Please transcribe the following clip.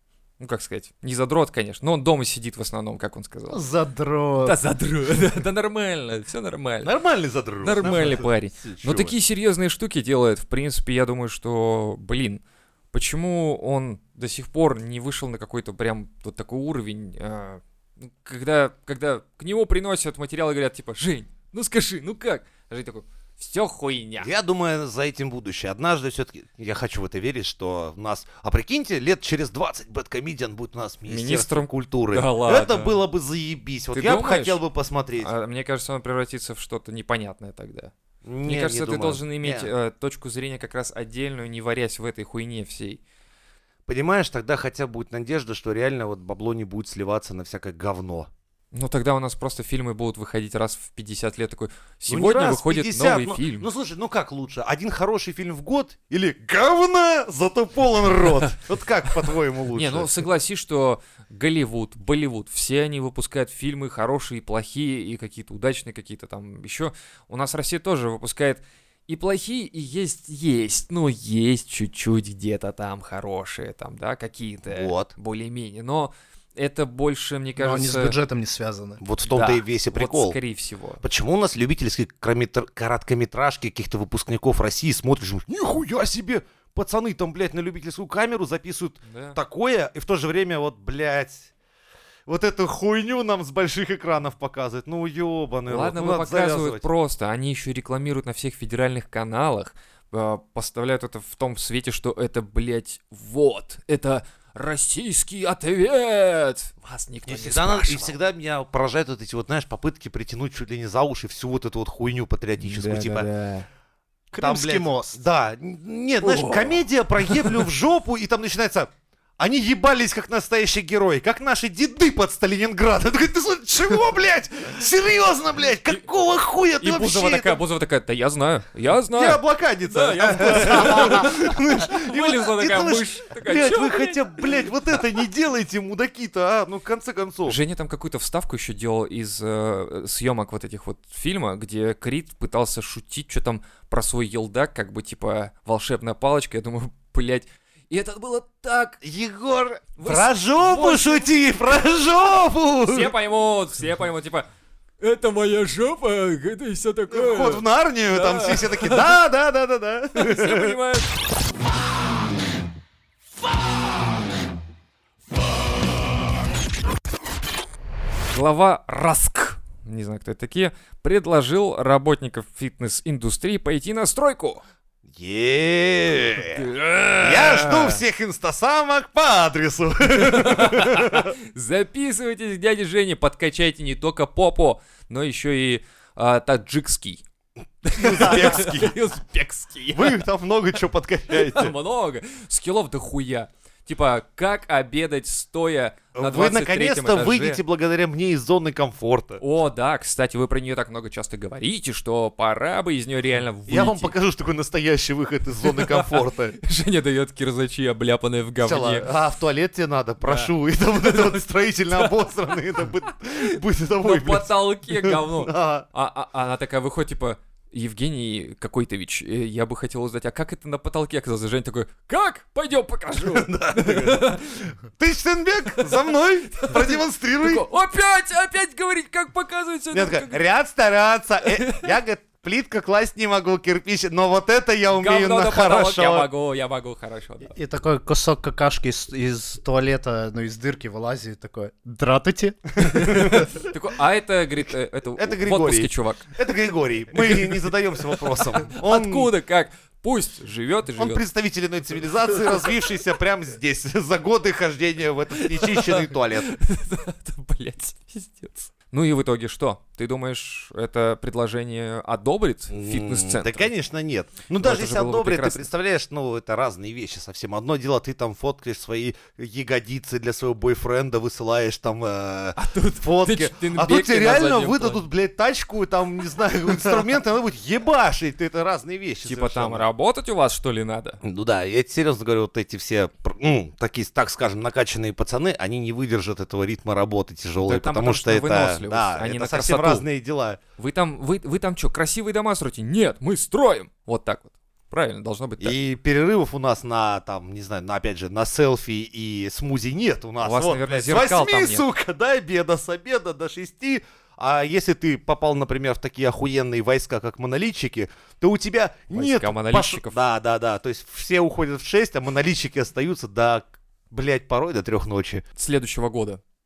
ну, как сказать, не задрот, конечно, но он дома сидит в основном, как он сказал. Ну, Задрот. Да задрот, да, да нормально, все нормально. Нормальный задрот. Нормальный парень. Ну, Чего? Но такие серьезные штуки делает. В принципе, я думаю, что, блин, почему он до сих пор не вышел на какой-то прям вот такой уровень, а, ну, когда, когда к нему приносят материалы и говорят, типа, Жень, ну скажи, ну как? А Жень такой, все хуйня. Я думаю, за этим будущее. Однажды все-таки, я хочу в это верить, что у нас... А прикиньте, лет через 20 Бэткомедиан будет у нас Министром министром культуры. Да ладно. Это было бы заебись. Вот Ты я бы думаешь? хотел бы посмотреть. А мне кажется, он превратится в что-то непонятное тогда. Не, Мне не кажется, ты думаю. должен иметь Не. э, точку зрения как раз отдельную, не варясь в этой хуйне всей. Понимаешь, тогда хотя бы будет надежда, что реально вот бабло не будет сливаться на всякое говно. Ну тогда у нас просто фильмы будут выходить раз в 50 лет. Такой, Ну, не сегодня раз, выходит 50, новый ну- фильм. Ну слушай, ну как лучше? Один хороший фильм в год или говна, зато полон рот? Вот как, по-твоему, лучше? Не, ну согласись, что Голливуд, Болливуд, все они выпускают фильмы хорошие, и плохие, и какие-то удачные, какие-то там еще. У нас Россия тоже выпускает и плохие, и есть, есть, но есть чуть-чуть где-то там хорошие, там, да, какие-то. Вот. Более-менее, но это больше, мне Но они с кажется... бюджетом не связаны. Вот в том-то да, и весь и вот прикол. скорее всего. Почему у нас любительские крометр- короткометражки каких-то выпускников России смотришь, и думаешь, нихуя себе, пацаны там, блядь, на любительскую камеру записывают Да. такое, и в то же время вот, блядь, вот эту хуйню нам с больших экранов показывают. Ну, ёбаный рот, Ладно, ну, мы надо показывают завязывать. просто, они еще рекламируют на всех федеральных каналах, э, поставляют это в том свете, что это, блядь, вот, это российский ответ. Вас никто И не всегда, надо- и спрашивал. всегда меня поражают вот эти вот, знаешь, попытки притянуть чуть ли не за уши всю вот эту вот хуйню патриотическую, Да, типа, да, да. Там, Крымский блядь, мост. Да, н- нет, знаешь, О. комедия про еблю в жопу, и там начинается... Они ебались как настоящие герои, как наши деды под Сталининградом. Ты, ты слушай, чего, блядь? Серьезно, блядь? Какого хуя ты И вообще? Бузова такая, это- Бузова такая, да я знаю, я Я знаю. блокадница. Да, я в курсе. И вот- Вылезла и такая ты знаешь, мышь. такая, Блядь, «Чё, вы блядь?» хотя бы, блядь, вот это не делайте, мудаки-то, а? Ну, в конце концов. Женя там какую-то вставку еще делал из э, съемок вот этих вот фильма, где Крид пытался шутить, что там про свой елдак, как бы типа волшебная палочка. Я думаю, блядь. И это было так Егор, Вы про жопу восемь- шути, про жопу! Все поймут, все поймут, типа, это моя жопа, это и все такое. Вход в Нарнию, там Да. все все такие, да, да, да, да, да. Все понимают. Глава РАСК, не знаю, кто это такие, предложил работников фитнес-индустрии пойти на стройку. Е. Я Я жду всех инстасамок по адресу. Записывайтесь, к дяде Жене, подкачайте не только попу, но еще и а, таджикский. Узбекский. Узбекский. Вы там много чего подкачаете. Много. Скиллов до хуя. Типа, как обедать стоя на 23 Вы наконец-то этаже? выйдете благодаря мне из зоны комфорта. О, да, кстати, вы про нее так много часто говорите, что пора бы из нее реально выйти. Я вам покажу, что такое настоящий выход из зоны комфорта. Женя дает кирзачи, обляпанные в Сначала, говне. а в туалет тебе надо, прошу. И там вот это вот строительно обосранный, это бы- бытовой, на блядь. потолке говно. А, А, а- она такая выходит, типа, Евгений Какойтович, э, я бы хотел узнать, а как это на потолке оказалось? И Женя такой, как? Пойдем покажу. Ты, Штенбек, за мной, продемонстрируй. Такой, Опять, опять говорить, как показывается. Я ну, такая, как ряд стараться. Э, Я, говорит, плитка класть не могу, кирпич, но вот это я умею говно на на потолок, я хорошо. могу, я могу, хорошо. да». И такой кусок какашки из, из туалета, ну, из дырки вылазит, такой, дратайте. Такой, а это, говорит, э, Это это, в отпуске Григорий. чувак. Это Григорий. Мы не задаемся вопросом. Он- Откуда, как? Пусть живет и Он живет. представитель иной цивилизации, развившийся прямо здесь, за годы хождения в этот нечищенный туалет. Блять, пиздец. Ну и в итоге что? Ты думаешь, это предложение одобрит Да, фитнес-центр? конечно, нет. Ну, Ну, даже это если же было бы одобрят, ты прекрасно. представляешь, ну, это разные вещи совсем. Одно дело, ты там фоткаешь свои ягодицы для своего бойфренда, высылаешь там э, фотки. ты ч- А ты а тут беги тебе на реально заднем выдадут, плане. блядь, тачку, там, не знаю, инструменты, она будет ебашить. Это разные вещи Типа там совершенно. работать у вас, что ли, надо? Ну да, я тебе серьезно говорю, вот эти все, пр- ну, такие, так скажем, накачанные пацаны, они не выдержат этого ритма работы тяжелой, Да, потому там потому что что это, выносливость, да, а не это на совсем красоту. разные дела. Вы там, вы, вы там что, красивые дома строите? Нет, мы строим! Вот так вот. Правильно, должно быть так. И перерывов у нас на, там, не знаю, на, опять же, на селфи и смузи нет у нас. У вас, вот, наверное, блядь, с зеркал восьми, там нет. сука, до обеда, с обеда до шести. А если ты попал, например, в такие охуенные войска, как монолитчики, то у тебя нет... Войска монолитчиков. Да, да, да. То есть все уходят в шесть, а монолитчики остаются до, блядь, порой до трех ночи. Следующего года.